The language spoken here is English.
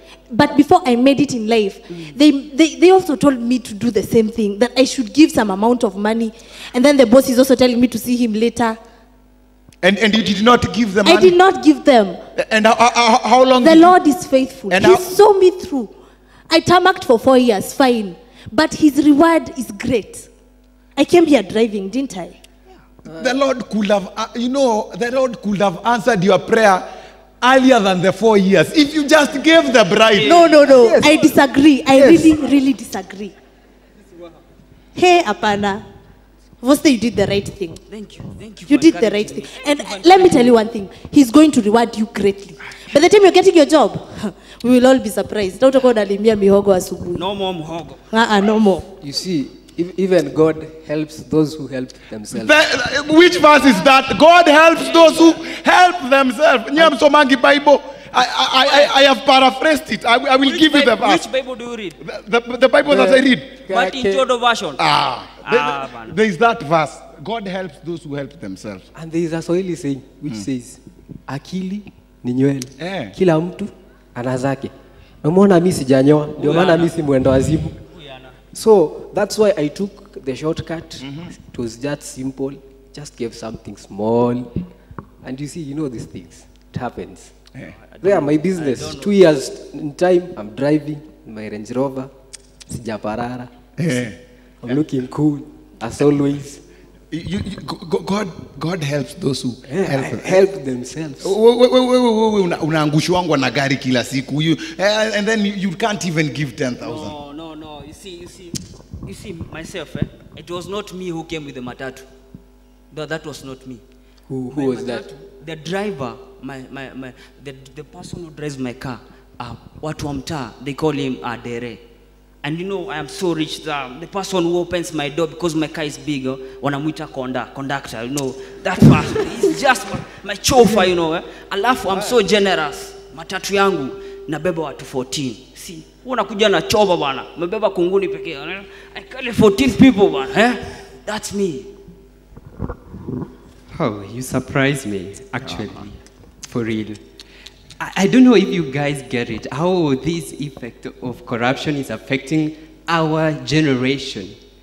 But before I made it in life, they, they, they also told me to do the same thing, that I should give some amount of money. And then the boss is also telling me to see him later. And, and you did not give them I did not give them. And how, how, how long? The did you- Lord is faithful. And he how- saw me through. I tarmacked for four years, fine. But his reward is great. I came here driving, didn't I? The Lord could have, uh, you know, the Lord could have answered your prayer earlier than the four years if you just gave the bride. No, no, no. I disagree. I really, really disagree. Hey, Apana. Voste, you did the right thing. Thank you. Thank you. You did the right thing. And uh, let me tell you one thing. He's going to reward you greatly. By the time you're getting your job, we will all be surprised. Unalimia mihogo asubuhi. No more mhogo. Uh-uh, no more. You see, if, even God helps those who help themselves. The- which verse is that? God helps those who help themselves. Nyamsomangi Bible. I, I, I, I have paraphrased it. I, I will Which give you the verse. Which Bible do you read? The, the, the Bible that I read. But in Jodo version. Ah, Ah, there- man. there is that verse. God helps those who help themselves. And there is a Swahili saying which hmm. says akili ni nywele. Eh. Kila mtu ana zake. Umeona mimi sijanyoa, ndio maana mimi si mwendo wazimu. So that's why I took the shortcut. Mm -hmm. It was just simple. Just gave something small. And you see, you know these things. It happens. There, my business. Two years in time, I'm driving my Range Rover. Sijaparara. Yeah. I'm looking cool, as always. You, you, go- God, God helps those who yeah, help, help themselves. Wewe- wewe- wewe- wewe una- unaangushwangwa na gari kila siku you, eh, and then you, you can't even give 10,000 No, no, no. You see, you see, you see, myself, eh? It was not me who came with the matatu. No, that was not me. Who, who was matatu, that? The driver, my, my, my, the, the person who drives my car, uh, watu wa mtaa, they call him uh, Dere. And you know, I am so rich that the person who opens my door because my car is bigger, wanamwita konda, conductor, you know, that person, is just my, my chauffeur, you know. Eh? Alafu, I'm so generous. Matatu yangu, nabeba watu 14. See, wana unakuja na choba bana, mebeba kunguni pekee. eh? I carry 14 people bana, eh? That's me. Oh, you surprise me, actually, for real. I, I don't know if you guys get it, how this effect of corruption is affecting our generation.